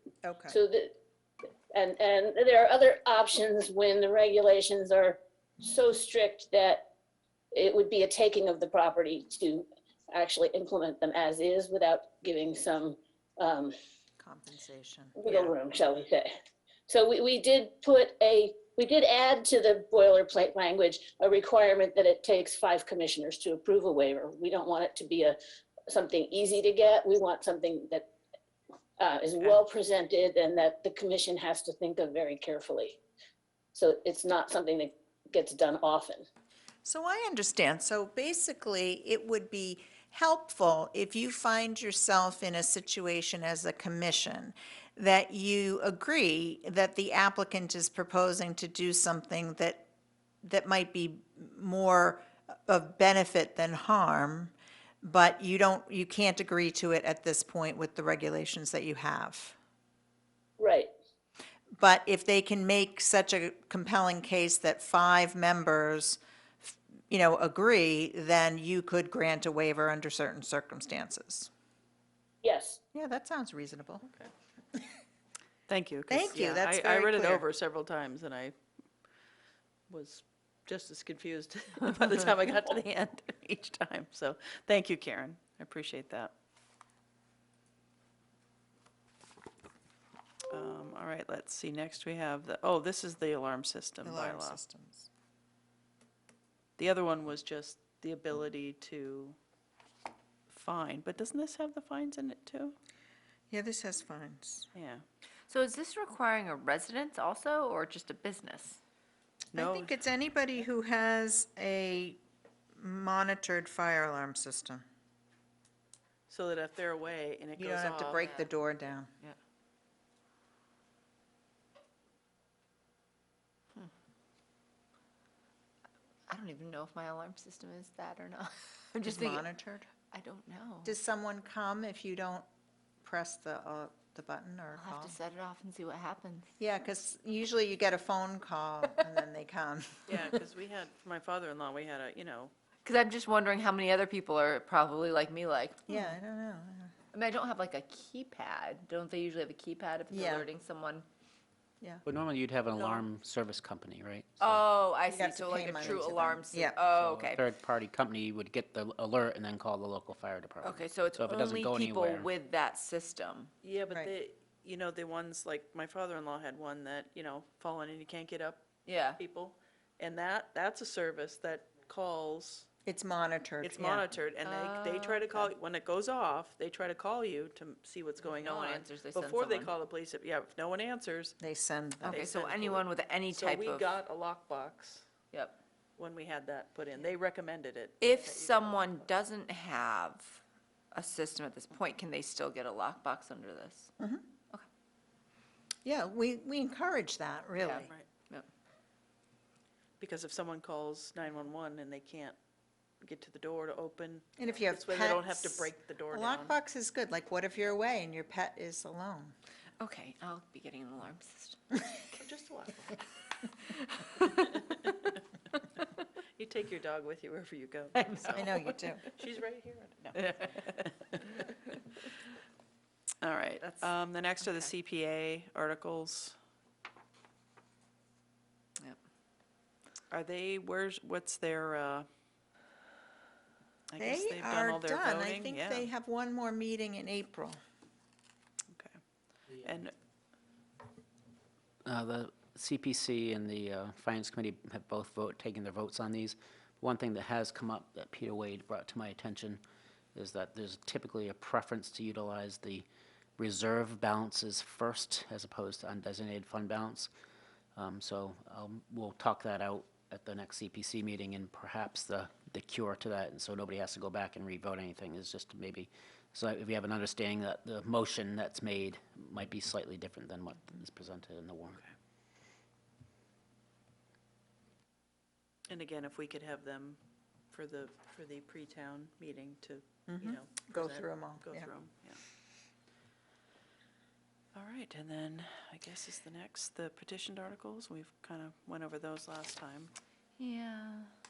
Okay, So the, and, and there are other options when the regulations are so strict that it would be a taking of the property to actually implement them as is without giving some um, compensation. wiggle room, shall we say. So we, we did put a, we did add to the boilerplate language a requirement that it takes five commissioners to approve a waiver. We don't want it to be a, something easy to get. We want something that uh, is Okay. well presented and that the commission has to think of very carefully. So it's not something that gets done often. So I understand. So basically, it would be helpful if you find yourself in a situation as a commission that you agree that the applicant is proposing to do something that, that might be more of benefit than harm, but you don't, you can't agree to it at this point with the regulations that you have. Right, But if they can make such a compelling case that five members, you know, agree, then you could grant a waiver under certain circumstances. yes. Yeah, that sounds reasonable. Thank you. 'cause, Thank you, yeah, that's I- very I read it clear. over several times, and I was just as confused by the time I got to the end each time. So, thank you, Karen. I appreciate that. Um, All right, let's see. Next, we have the, oh, this is the alarm system bylaw. systems. The other one was just the ability to fine, but doesn't this have the fines in it, too? Yeah, this has fines. Yeah. So is this requiring a residence also, or just a business? I No. think it's anybody who has a monitored fire alarm system. So that if they're away and it You goes don't off. have to break the door down. I don't even know if my alarm system is that or not. I'm Just just thinking, monitored. I don't know. Does someone come if you don't press the, uh, the button or I'll have call? to set it off and see what happens. Yeah, because usually you get a phone call and then they come. Yeah, because we had, for my father-in-law, we had a, you know, Because I'm just wondering how many other people are probably like me, like, Yeah, I don't know. I mean, I don't have like a keypad. Don't they usually have a keypad if it's Yeah. alerting someone? But normally you'd have an alarm service company, right? Oh, I see, have to so pay like a money true to them. alarm system. Yeah. Oh, So a okay. Third-party company would get the alert and then call the local fire department. Okay, so it's if it doesn't only go people anywhere- with that system. yeah, but Right. the, you know, the ones, like, my father-in-law had one that, you know, fallen and you can't get up Yeah. people. And that, that's a service that calls, It's monitored. it's yeah. monitored, and they, they try to Oh. call, when it goes off, they try to call you to m- see what's going no on. one answers, they send Before they someone. call the police, if- yeah, if no one answers. They send them. Okay, so send poli- anyone with any So type we of, got a lockbox yep. when we had that put in. They recommended it. If someone doesn't have a system at this point, can they still get a lockbox under this? Yeah, we, we encourage that, really. Right. Yep. Because if someone calls 911 and they can't get to the door to open. And if you have This way they don't have to pets, break the door a down. Lockbox is good, like what if you're away and your pet is alone? Okay, I'll be getting an alarm system. Just a lock. You take your dog with you wherever you go. so. I know you do. She's right here. No. All right, That's- um, the next are the CPA articles. Yep. Are they, where's, what's their, uh, I guess They they've done are all their done. I voting? think Yeah. they have one more meeting in April. Okay. And Uh, The CPC and the uh, Finance Committee have both vote, taken their votes on these. One thing that has come up that Peter Wade brought to my attention is that there's typically a preference to utilize the reserve balances first as opposed to undesignated fund balance. Um, So um, we'll talk that out at the next CPC meeting and perhaps the, the cure to that, and so nobody has to go back and re-vote anything, is just maybe, so if we have an understanding that the motion that's made might be slightly different than what is presented in the warrant. And again, if we could have them for the, for the pre-town meeting to, Mm-hmm. you know. Go present- through 'em all, Go yeah. through 'em, yeah. All right, and then I guess is the next, the petitioned articles. We've kind of went over those last time. Yeah.